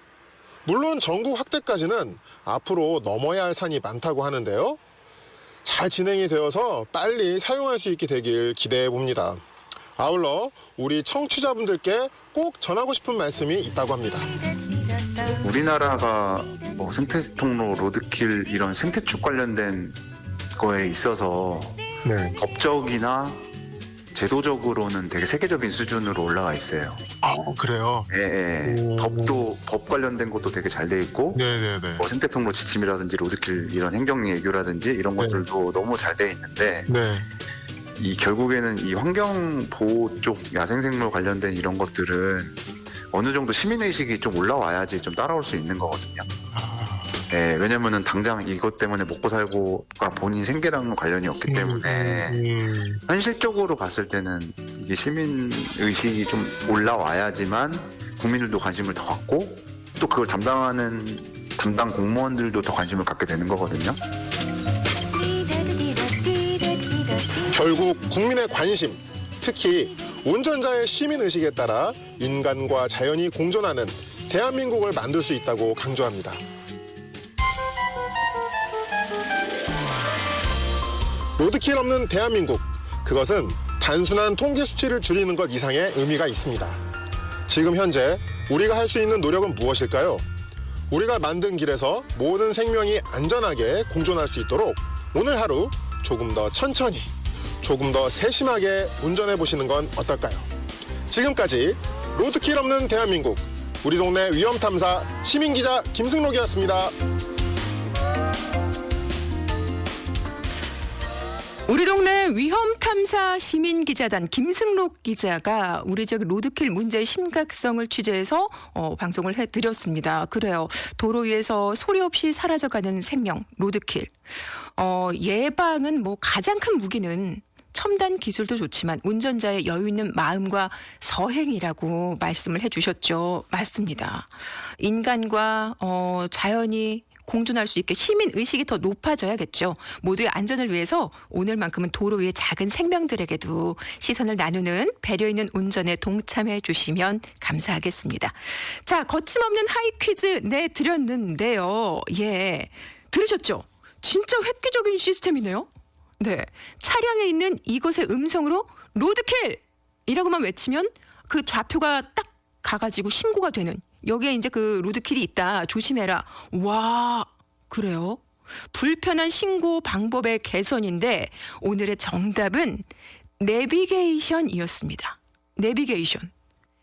물론 전국 확대까지는 앞으로 넘어야 할 산이 많다고 하는데요. 잘 진행이 되어서 빨리 사용할 수 있게 되길 기대해 봅니다. 아울러 우리 청취자분들께 꼭 전하고 싶은 말씀이 있다고 합니다. 우리나라가 뭐 생태 통로, 로드킬 이런 생태축 관련된 거에 있어서 네. 법적이나 제도적으로는 되게 세계적인 수준으로 올라가 있어요. 아, 그래요? 예, 예. 오. 법도 법 관련된 것도 되게 잘 돼 있고 네네네. 뭐 생태통로 지침이라든지 로드킬 이런 행정 예규라든지 이런 네. 것들도 너무 잘 돼 있는데 네. 이 결국에는 이 환경 보호 쪽 야생생물 관련된 이런 것들은 어느 정도 시민 의식이 좀 올라와야지 좀 따라올 수 있는 거거든요. 예, 왜냐면은 당장 이것 때문에 먹고 살고가 본인 생계랑 관련이 없기 때문에 음, 현실적으로 봤을 때는 이게 시민 의식이 좀 올라와야지만 국민들도 관심을 더 갖고 또 그걸 담당하는 담당 공무원들도 더 관심을 갖게 되는 거거든요. 결국 국민의 관심, 특히 운전자의 시민 의식에 따라 인간과 자연이 공존하는 대한민국을 만들 수 있다고 강조합니다. 로드킬 없는 대한민국. 그것은 단순한 통계 수치를 줄이는 것 이상의 의미가 있습니다. 지금 현재 우리가 할 수 있는 노력은 무엇일까요? 우리가 만든 길에서 모든 생명이 안전하게 공존할 수 있도록 오늘 하루 조금 더 천천히, 조금 더 세심하게 운전해 보시는 건 어떨까요? 지금까지 로드킬 없는 대한민국 우리 동네 위험 탐사 시민 기자 김승록이었습니다. 우리 동네 위험 탐사 시민 기자단 김승록 기자가 우리 지역 로드킬 문제의 심각성을 취재해서 어, 방송을 해 드렸습니다. 그래요. 도로 위에서 소리 없이 사라져가는 생명 로드킬. 어, 예방은 뭐 가장 큰 무기는 첨단 기술도 좋지만 운전자의 여유 있는 마음과 서행이라고 말씀을 해주셨죠. 맞습니다. 인간과 어, 자연이 공존할 수 있게 시민 의식이 더 높아져야겠죠. 모두의 안전을 위해서 오늘만큼은 도로 위의 작은 생명들에게도 시선을 나누는 배려 있는 운전에 동참해 주시면 감사하겠습니다. 자, 거침없는 하이 퀴즈 내 드렸는데요. 예. 들으셨죠? 진짜 획기적인 시스템이네요. 네. 차량에 있는 이것의 음성으로 로드킬! 이라고만 외치면 그 좌표가 딱 가가지고 신고가 되는 여기에 이제 그 로드킬이 있다. 조심해라. 와, 그래요? 불편한 신고 방법의 개선인데 오늘의 정답은 내비게이션이었습니다. 내비게이션.